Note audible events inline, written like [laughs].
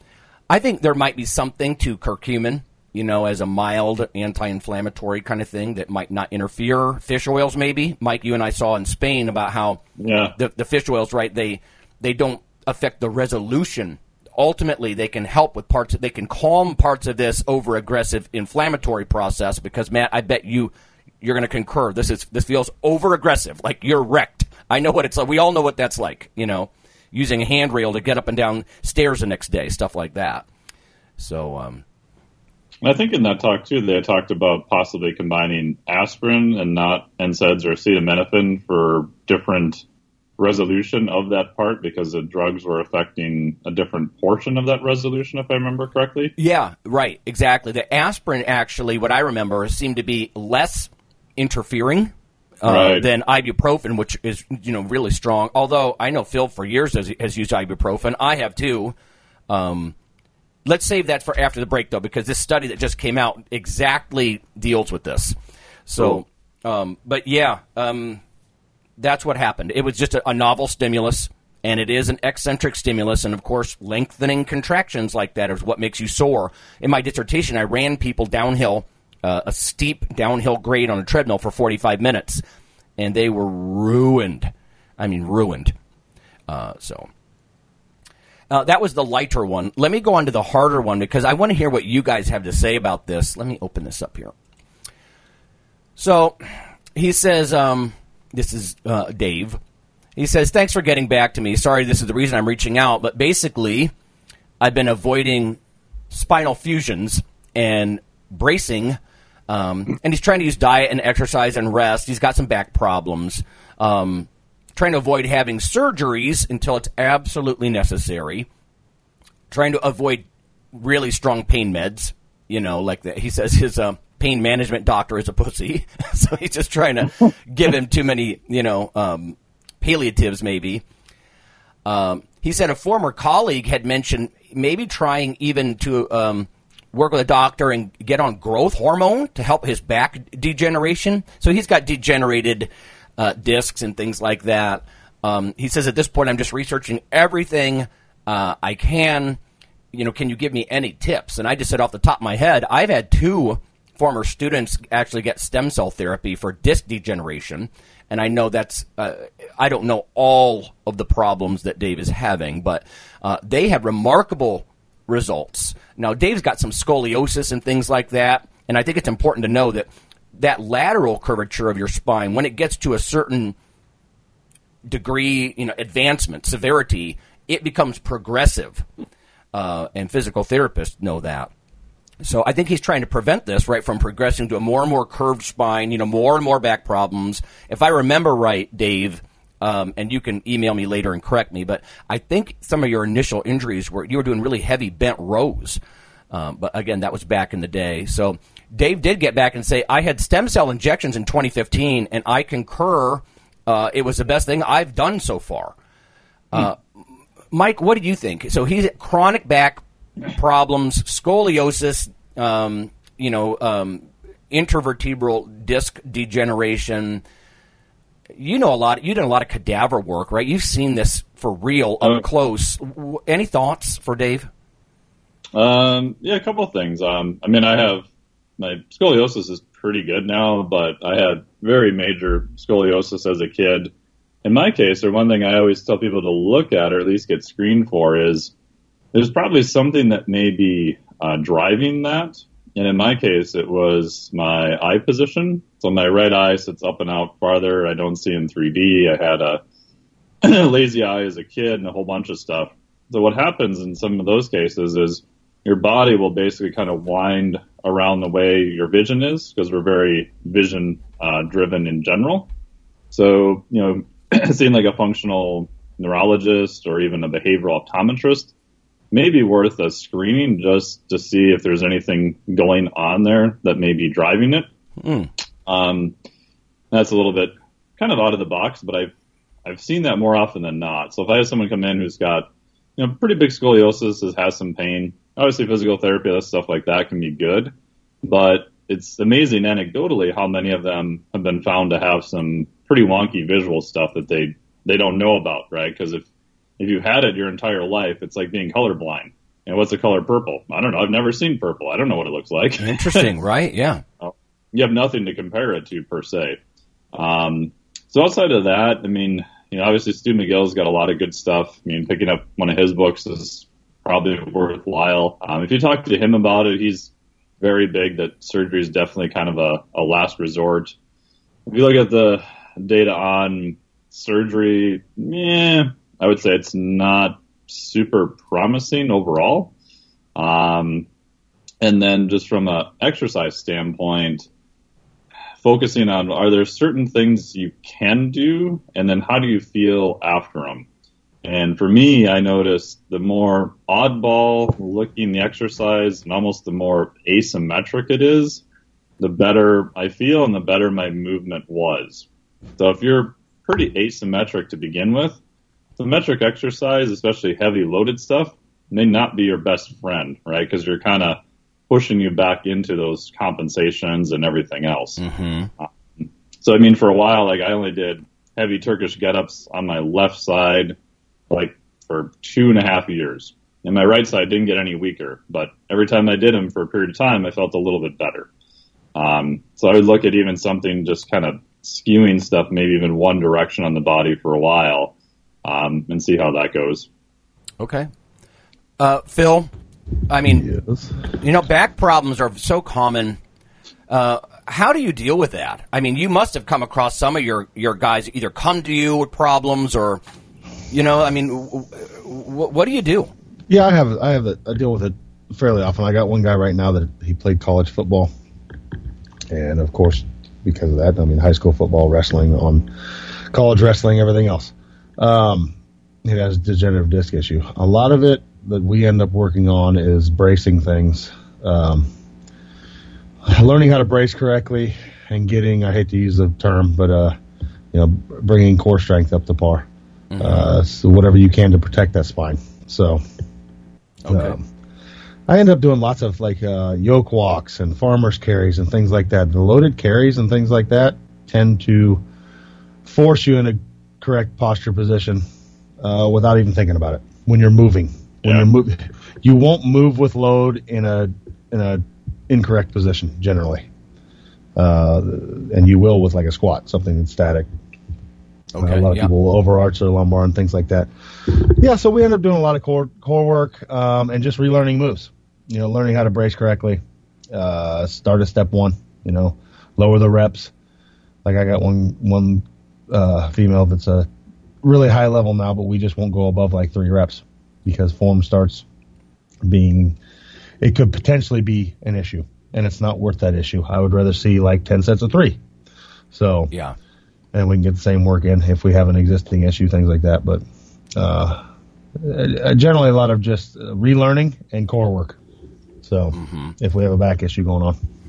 I think there might be something to curcumin, you know, as a mild anti-inflammatory kind of thing that might not interfere. Fish oils, maybe. Mike, you and I saw in Spain about how yeah. the, the fish oils, right? They they don't affect the resolution. Ultimately, they can help with parts. They can calm parts of this over aggressive inflammatory process. Because Matt, I bet you you're going to concur. This is this feels over aggressive, like you're wrecked. I know what it's like. We all know what that's like. You know, using a handrail to get up and down stairs the next day, stuff like that. So, um, I think in that talk too, they talked about possibly combining aspirin and not NSAIDs or acetaminophen for different resolution of that part because the drugs were affecting a different portion of that resolution, if I remember correctly. Yeah, right, exactly. The aspirin, actually, what I remember, seemed to be less interfering uh, Right. than ibuprofen, which is you know really strong. Although I know Phil for years has, has used ibuprofen, I have too. Um, let's save that for after the break, though, because this study that just came out exactly deals with this. So, um, but yeah, um, that's what happened. It was just a, a novel stimulus, and it is an eccentric stimulus, and of course, lengthening contractions like that is what makes you sore. In my dissertation, I ran people downhill, uh, a steep downhill grade on a treadmill for 45 minutes, and they were ruined. I mean, ruined. Uh, so. Uh, that was the lighter one. Let me go on to the harder one because I want to hear what you guys have to say about this. Let me open this up here. So he says, um, this is uh, Dave. He says, Thanks for getting back to me. Sorry, this is the reason I'm reaching out, but basically, I've been avoiding spinal fusions and bracing. Um, and he's trying to use diet and exercise and rest. He's got some back problems. Um, trying to avoid having surgeries until it's absolutely necessary. Trying to avoid really strong pain meds. You know, like he says his uh, pain management doctor is a pussy. [laughs] so he's just trying to give him too many, you know, um, palliatives maybe. Um, he said a former colleague had mentioned maybe trying even to um, work with a doctor and get on growth hormone to help his back degeneration. So he's got degenerated uh, discs and things like that. Um, he says at this point, I'm just researching everything uh, I can. You know, can you give me any tips? And I just said off the top of my head, I've had two former students actually get stem cell therapy for disc degeneration. And I know that's, uh, I don't know all of the problems that Dave is having, but uh, they have remarkable results. Now, Dave's got some scoliosis and things like that. And I think it's important to know that that lateral curvature of your spine, when it gets to a certain degree, you know, advancement, severity, it becomes progressive. Uh, and physical therapists know that. So I think he's trying to prevent this, right, from progressing to a more and more curved spine, you know, more and more back problems. If I remember right, Dave, um, and you can email me later and correct me, but I think some of your initial injuries were you were doing really heavy bent rows. Um, but again, that was back in the day. So Dave did get back and say, I had stem cell injections in 2015, and I concur. Uh, it was the best thing I've done so far. Uh, Mike, what do you think? So he's chronic back problems, scoliosis, um, you know, um, intervertebral disc degeneration. You know a lot. You did a lot of cadaver work, right? You've seen this for real up close. Any thoughts for Dave? Um, yeah, a couple of things. Um, I mean, I have my scoliosis is pretty good now, but I had very major scoliosis as a kid. In my case, or one thing I always tell people to look at or at least get screened for is there's probably something that may be uh, driving that. And in my case, it was my eye position. So my right eye sits up and out farther. I don't see in 3D. I had a [clears throat] lazy eye as a kid and a whole bunch of stuff. So what happens in some of those cases is your body will basically kind of wind around the way your vision is because we're very vision uh, driven in general. So, you know, [clears throat] seeing like a functional neurologist or even a behavioral optometrist may be worth a screening just to see if there's anything going on there that may be driving it. Um, that's a little bit kind of out of the box, but I've I've seen that more often than not. So if I have someone come in who's got you know pretty big scoliosis, has, has some pain, obviously physical therapy, that stuff like that can be good, but it's amazing anecdotally how many of them have been found to have some pretty wonky visual stuff that they they don't know about, right? Because if if you've had it your entire life, it's like being colorblind. And what's the color purple? I don't know. I've never seen purple. I don't know what it looks like. Interesting, [laughs] right? Yeah. You have nothing to compare it to per se. Um, so outside of that, I mean, you know, obviously Stu McGill's got a lot of good stuff. I mean, picking up one of his books is probably worthwhile. Um, if you talk to him about it, he's very big that surgery is definitely kind of a, a last resort. If you look at the data on surgery, yeah, I would say it's not super promising overall. Um, and then just from a exercise standpoint, focusing on are there certain things you can do, and then how do you feel after them? And for me, I noticed the more oddball looking the exercise and almost the more asymmetric it is, the better I feel and the better my movement was. So if you're pretty asymmetric to begin with, symmetric exercise, especially heavy loaded stuff, may not be your best friend, right? Because you're kind of pushing you back into those compensations and everything else. Mm-hmm. Um, so I mean, for a while, like I only did heavy Turkish get-ups on my left side, like for two and a half years. And my right side didn't get any weaker, but every time I did them for a period of time, I felt a little bit better. Um, so I would look at even something just kind of skewing stuff, maybe even one direction on the body for a while, um, and see how that goes. Okay. Uh, Phil, I mean, Yes. you know, back problems are so common. Uh, how do you deal with that? I mean, you must have come across some of your, your guys either come to you with problems or, you know, I mean, w- w- what do you do? Yeah, I have. I have. A, I deal with it fairly often. I got one guy right now that he played college football, and of course, because of that, I mean, high school football, wrestling, on college wrestling, everything else. Um, he has a degenerative disc issue. A lot of it that we end up working on is bracing things, um, learning how to brace correctly, and getting. I hate to use the term, but uh, you know, bringing core strength up to par. Uh, so whatever you can to protect that spine. So. Okay. Um, I end up doing lots of like uh, yoke walks and farmers carries and things like that. The loaded carries and things like that tend to force you in a correct posture position uh, without even thinking about it when you're moving. When Yeah. you're moving, you won't move with load in a in a incorrect position generally, uh, and you will with like a squat, something that's static. Uh, Okay, a lot of yeah. people will overarch their lumbar and things like that. Yeah, so we end up doing a lot of core core work um, and just relearning moves. You know, learning how to brace correctly. Uh, start at step one. You know, lower the reps. Like I got one one uh, female that's a really high level now, but we just won't go above like three reps because form starts being. It could potentially be an issue, and it's not worth that issue. I would rather see like ten sets of three. So Yeah. and we can get the same work in if we have an existing issue, things like that. But uh, uh, generally, a lot of just uh, relearning and core work. So if we have a back issue going on,